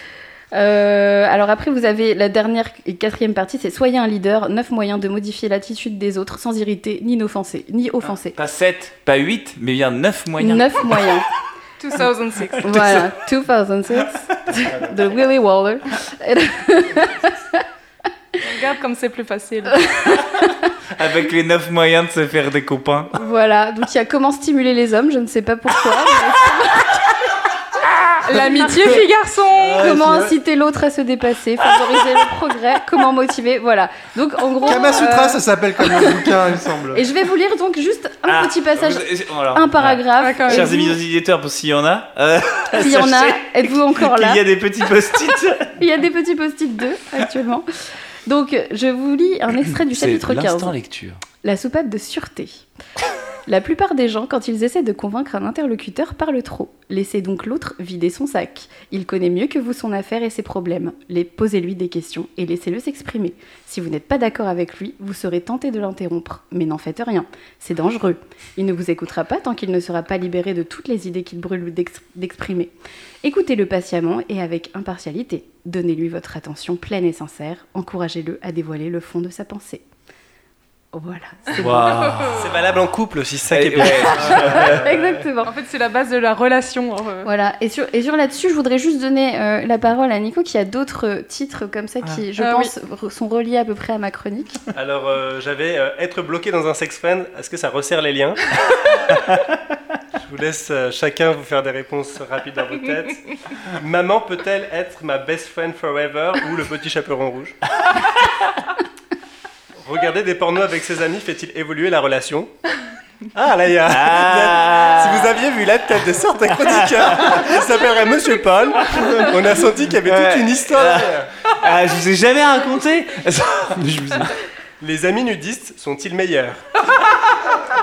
euh, alors après, vous avez la dernière et quatrième partie, c'est soyez un leader, 9 moyens de modifier l'attitude des autres sans irriter, ni offenser, ni offenser. Pas 7, pas 8, mais bien 9 moyens. 9 moyens. 2006. Voilà, 2006 de Willy Waller. Regarde comme c'est plus facile. Avec les 9 moyens de se faire des copains. Voilà, donc il y a comment stimuler les hommes, je ne sais pas pourquoi. mais- L'amitié fille garçon. Comment Ouais, c'est- inciter l'autre à se dépasser, favoriser le progrès, comment motiver, voilà. Donc en gros. Kama Sutra, euh, ça s'appelle comme le bouquin, il me semble. Et je vais vous lire donc juste un Ah, petit passage, vous- alors, un paragraphe. Et Chers vous- amis auditeurs, pour s'il y en a, euh, S'il y en a, sachez êtes-vous encore là qu'il y a des petits post-it. Il y a des petits post-it 2 actuellement. Donc, je vous lis un extrait du chapitre 15. l'instant lecture. La soupape de sûreté. La plupart des gens, quand ils essaient de convaincre un interlocuteur, parlent trop. Laissez donc l'autre vider son sac. Il connaît mieux que vous son affaire et ses problèmes. Les- Posez-lui des questions et laissez-le s'exprimer. Si vous n'êtes pas d'accord avec lui, vous serez tenté de l'interrompre, mais n'en faites rien. C'est dangereux. Il ne vous écoutera pas tant qu'il ne sera pas libéré de toutes les idées qu'il brûle d'ex- d'exprimer. Écoutez-le patiemment et avec impartialité. Donnez-lui votre attention pleine et sincère. Encouragez-le à dévoiler le fond de sa pensée. Voilà. c'est bon. C'est valable en couple aussi, c'est ça qui est Eh, bien. Exactement. En fait, c'est la base de la relation. euh. Voilà, et sur, et sur là-dessus, je voudrais juste donner euh, la parole à Nico qui a d'autres euh, titres comme ça qui, je Ah pense, re- sont reliés à peu près à ma chronique. Alors, euh, j'avais euh, être bloqué dans un sex friend. Est-ce que ça resserre les liens Je vous laisse euh, chacun vous faire des réponses rapides dans vos têtes. Maman peut-elle être ma best friend forever ou le petit chaperon rouge Regarder des pornos avec ses amis fait-il évoluer la relation Ah là, il y a. Ah. Si vous aviez vu la tête de certains chroniqueurs, il s'appellerait Monsieur Paul. On a senti qu'il y avait toute une histoire. derrière. Ah, je vous ai jamais raconté Les amis nudistes sont-ils meilleurs